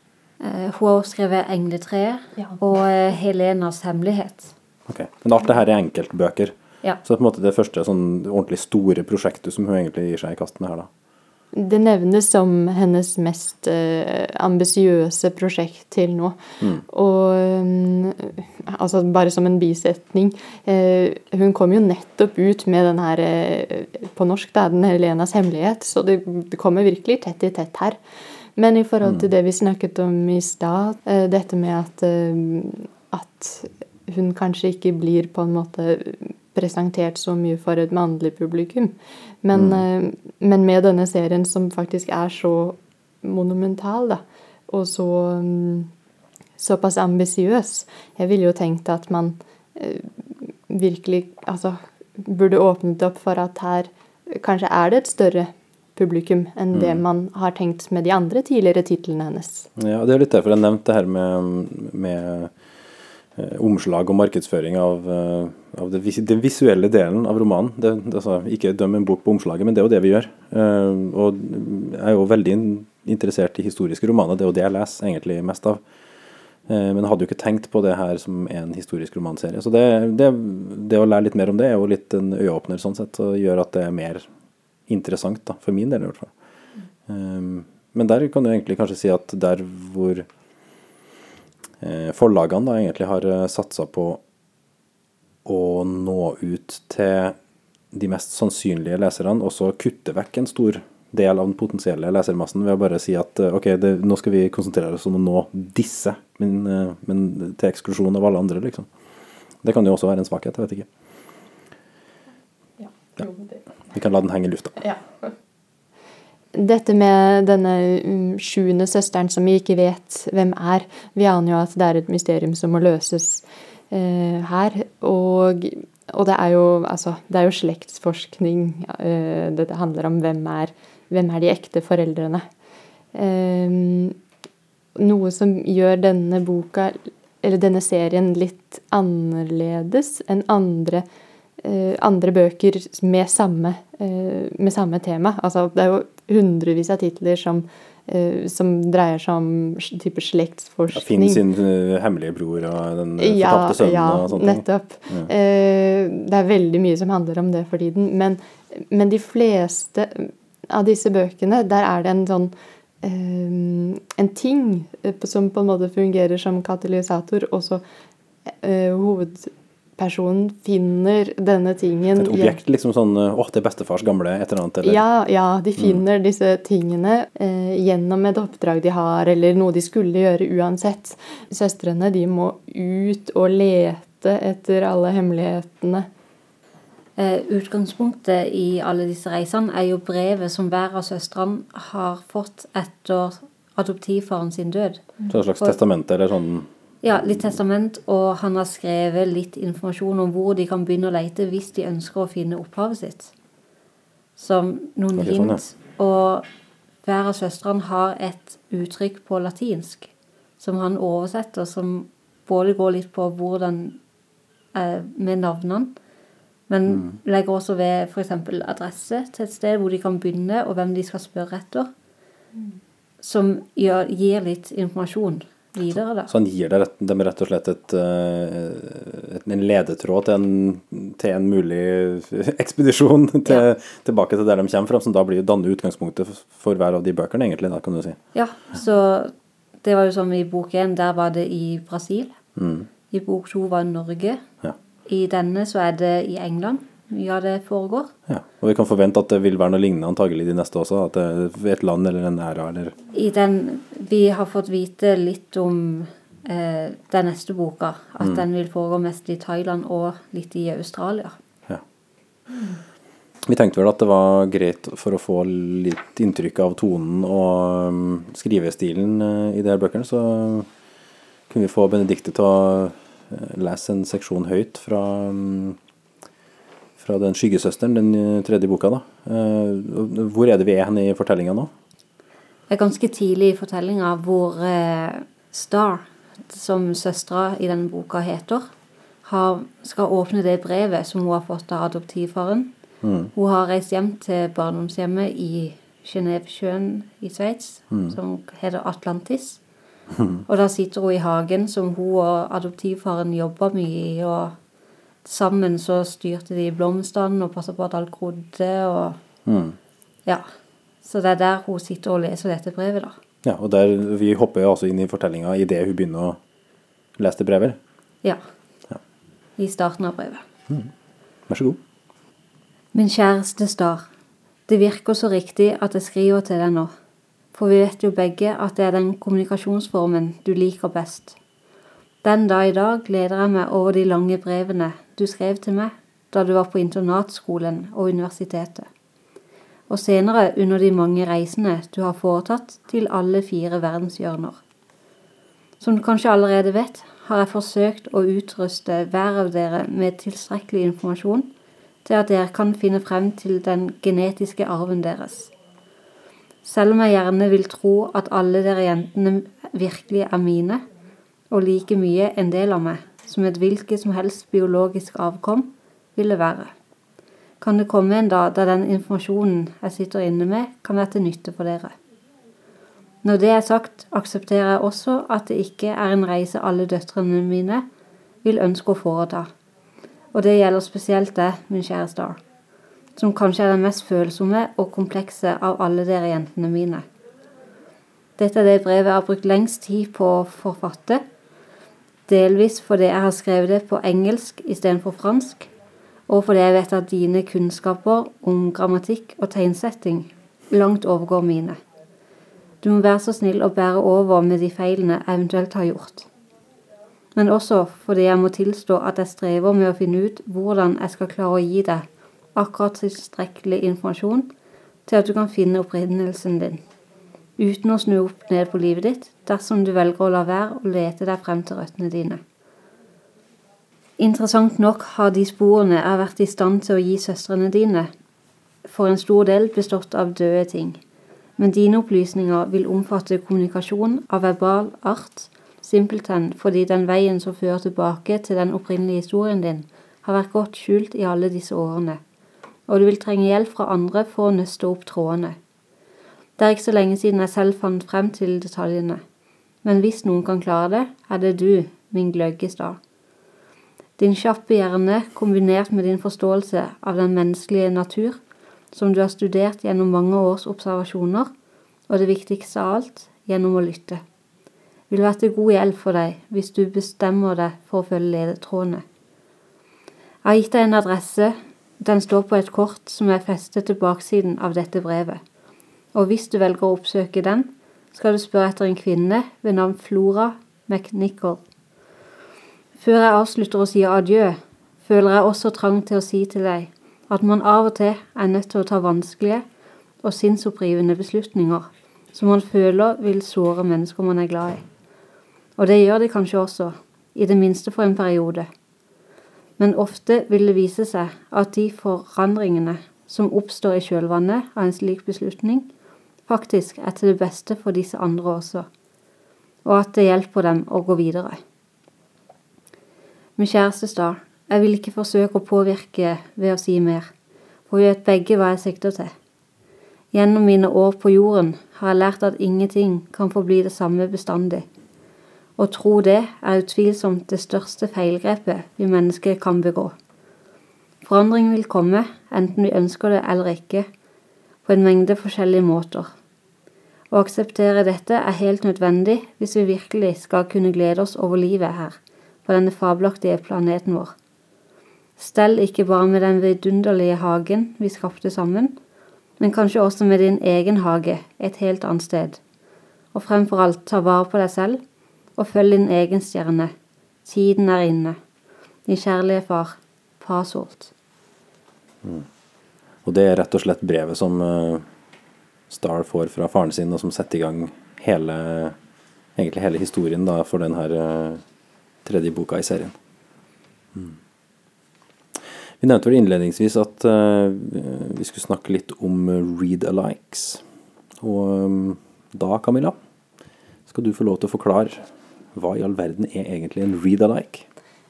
Eh, hun har også skrevet 'Engletreet' Ja. og 'Helenas hemmelighet'. Ok. Men alt det her er enkeltbøker. Ja. Så det er på en måte det første sånn ordentlig store prosjektet som hun egentlig gir seg i kast med her, da. Det nevnes som hennes mest eh, ambisiøse prosjekt til nå. Og mm, altså bare som en bisetning eh, Hun kom jo nettopp ut med den her eh, på norsk, da, den Helenas hemmelighet, så det, det kommer virkelig tett i tett her. Men i forhold til det vi snakket om i stad, eh, dette med at, eh, at hun kanskje ikke blir på en måte presentert så mye for et mannlig publikum. Men, eh, men med denne serien som faktisk er så monumental, da, og så mm, såpass ambisiøs, jeg ville jo tenkt at man eh, virkelig altså, burde åpnet opp for at her kanskje er det et større publikum enn det man har tenkt med de andre tidligere titlene hennes. Ja, det er litt derfor jeg nevnte det her med, med eh, omslag og markedsføring av, av det, den visuelle delen av romanen. Det, altså, ikke døm en bok på omslaget, men det er jo det vi gjør. Uh, og jeg er jo veldig interessert i historiske romaner, det er jo det jeg leser egentlig mest av. Uh, men hadde jo ikke tenkt på det her som en historisk romanserie. Så det, det, det å lære litt mer om det er jo litt en øyeåpner sånn sett, og gjør at det er mer interessant, da, for min del i hvert fall. Uh, men der kan du egentlig kanskje si at der hvor forlagene da egentlig har satsa på å nå ut til de mest sannsynlige leserne, og så kutte vekk en stor del av den potensielle lesermassen ved å bare si at eh, ok, det, nå skal vi konsentrere oss om å nå disse, men, eh, men til eksklusjon av alle andre, liksom. Det kan jo også være en svakhet, jeg vet ikke. Vi kan la den henge i lufta. Dette med denne um, sjuende søsteren som vi ikke vet hvem er. Vi aner jo at det er et mysterium som må løses her. Og, og det er jo altså Det er jo slektsforskning. Eh, dette handler om hvem er, hvem er de ekte foreldrene. Eh, noe som gjør denne boka, eller denne serien, litt annerledes enn andre eh, andre bøker med samme, eh, med samme tema. Altså, det er jo hundrevis av titler som, eh, som dreier seg om type type Ja, Finn sin eh, hemmelige bror og den eh, Ja, fortapte sønnen ja, og sånne ting. nettopp. Eh, det er veldig mye som handler om det for tiden. Men, men de fleste av disse bøkene, der er det en sånn eh, En ting eh, som på en måte fungerer som katalysator, og så eh, hovedpersonen finner denne tingen Et objekt, liksom sånn eh, Å, det er bestefars gamle et eller annet, eller ja, ja, de finner disse tingene eh, gjennom et oppdrag de har, eller noe de skulle gjøre uansett. Søstrene de må ut og lete etter alle hemmelighetene. Eh, utgangspunktet i alle disse reisene er jo brevet som hver av søstrene har fått etter adoptivfaren sin død. Så et slags Og- testamente eller sånn Ja, litt testament, og han har skrevet litt informasjon om hvor de kan begynne å lete hvis de ønsker å finne opphavet sitt. Som noen Ok, sånn, ja. hint. Og hver av søstrene har et uttrykk på latinsk som han oversetter, som både går litt på hvordan eh, med navnene, men Mm. legger også ved f.eks. adresse til et sted hvor de kan begynne, og hvem de skal spørre etter. Som gjør, gir litt informasjon videre, da. Så han gir deg rett, dem rett og slett et, eh, et, en ledetråd til en, til en mulig ekspedisjon til, tilbake til der de kommer fra, som da blir danner utgangspunktet for hver av de bøkene, egentlig, da, kan du si. Ja, så det var jo som i bok én, der var det i Brasil. Mm. I bok to var Norge. Ja. I denne så er det i England mye av det foregår. Ja. Og vi kan forvente at det vil være noe lignende antagelig de neste også, at det er et land eller en æra eller I den Vi har fått vite litt om eh, den neste boka. At den vil foregå mest i Thailand og litt i Australia. Ja. Vi tenkte vel at det var greit for å få litt inntrykk av tonen og um, skrivestilen eh, i de her bøkene, så kunne vi få Benedicte til å eh, lese en seksjon høyt fra, um, fra den skyggesøsteren, den eh, tredje boka. da. Eh, Hvor er det vi er hen i fortellinga nå? Det er ganske tidlig i fortellinga hvor eh, Star, som søstera i denne boka heter, har, skal åpne det brevet som hun har fått av adoptivfaren. Hun har reist hjem til barndomshjemmet i Genévesjøen i Sveits, som heter Atlantis. Og da sitter hun i hagen som hun og adoptivfaren jobber mye i. og Sammen så styrte de blomstene og passa på at alt grodde. og Mm. ja. Så det er der hun sitter og leser dette brevet, da. Ja, og der, Vi hopper altså inn i fortellinga idet hun begynner å lese det brevet. Ja. I starten av brevet. Vær så god. Min kjæreste Star. Det virker så riktig at jeg skriver til deg nå. For vi vet jo begge at det er den kommunikasjonsformen du liker best. Den dag i dag gleder jeg meg over de lange brevene du skrev til meg da du var på internatskolen og universitetet. Og senere under de mange reisene du har foretatt til alle fire verdenshjørner. Som du kanskje allerede vet, har jeg forsøkt å utruste hver av dere med tilstrekkelig informasjon til at dere kan finne frem til den genetiske arven deres. Selv om jeg gjerne vil tro at alle dere jentene virkelig er mine, og like mye en del av meg, som et hvilket som helst biologisk avkom ville være, kan det komme en dag da den informasjonen jeg sitter inne med, kan være til nytte for dere. Når det er sagt, aksepterer jeg også at det ikke er en reise alle døtrene mine vil ønske å foreta. Og det gjelder spesielt deg, min kjære Star, som kanskje er den mest følsomme og komplekse av alle dere jentene mine. Dette er det brevet jeg har brukt lengst tid på å forfatte, delvis fordi jeg har skrevet det på engelsk istedenfor fransk, og fordi jeg vet at dine kunnskaper om grammatikk og tegnsetting langt overgår mine. Du må være så snill å bære over med de feilene jeg eventuelt har gjort. Men også fordi jeg må tilstå at jeg strever med å finne ut hvordan jeg skal klare å gi deg akkurat tilstrekkelig informasjon til at du kan finne opprinnelsen din, uten å snu opp ned på livet ditt dersom du velger å la være å lete deg frem til røttene dine. Interessant nok har de sporene jeg har vært i stand til å gi søstrene dine, for en stor del bestått av døde ting men dine opplysninger vil omfatte kommunikasjon av verbal art, simpelthen fordi den veien som fører tilbake til den opprinnelige historien din, har vært godt skjult i alle disse årene, og du vil trenge hjelp fra andre for å nøste opp trådene. Det er ikke så lenge siden jeg selv fant frem til detaljene, men hvis noen kan klare det, er det du, min gløggestad. Din kjappe hjerne kombinert med din forståelse av den menneskelige natur, som du har studert gjennom mange års observasjoner, og det viktigste av alt, gjennom å lytte, vil være til god hjelp for deg hvis du bestemmer deg for å følge ledetrådene. Jeg har gitt deg en adresse, den står på et kort som er festet til baksiden av dette brevet, og hvis du velger å oppsøke den, skal du spørre etter en kvinne ved navn Flora McNichol. Før jeg avslutter å si adjø, føler jeg også trang til å si til deg at man av og til er nødt til å ta vanskelige og sinnsopprivende beslutninger som man føler vil såre mennesker man er glad i. Og det gjør de kanskje også, i det minste for en periode. Men ofte vil det vise seg at de forandringene som oppstår i kjølvannet av en slik beslutning, faktisk er til det beste for disse andre også, og at det hjelper dem å gå videre. Min kjæreste sa, jeg vil ikke forsøke å påvirke ved å si mer, for vi vet begge hva jeg sikter til. Gjennom mine år på jorden har jeg lært at ingenting kan forbli det samme bestandig. Å tro det er utvilsomt det største feilgrepet vi mennesker kan begå. Forandring vil komme, enten vi ønsker det eller ikke, på en mengde forskjellige måter. Å akseptere dette er helt nødvendig hvis vi virkelig skal kunne glede oss over livet her, på denne fabelaktige planeten vår. Stell ikke bare med den vidunderlige hagen vi skapte sammen, men kanskje også med din egen hage et helt annet sted. Og fremfor alt, ta vare på deg selv, og følg din egen stjerne. Tiden er inne. Din kjærlige far, Pasolt. Mm. Og det er rett og slett brevet som uh, Star får fra faren sin, og som setter i gang hele, egentlig hele historien da, for denne uh, tredje boka i serien. Mm. Vi nevnte vel innledningsvis at uh, vi skulle snakke litt om read-alikes. Og um, da, Camilla, skal du få lov til å forklare hva i all verden er egentlig en read-alike?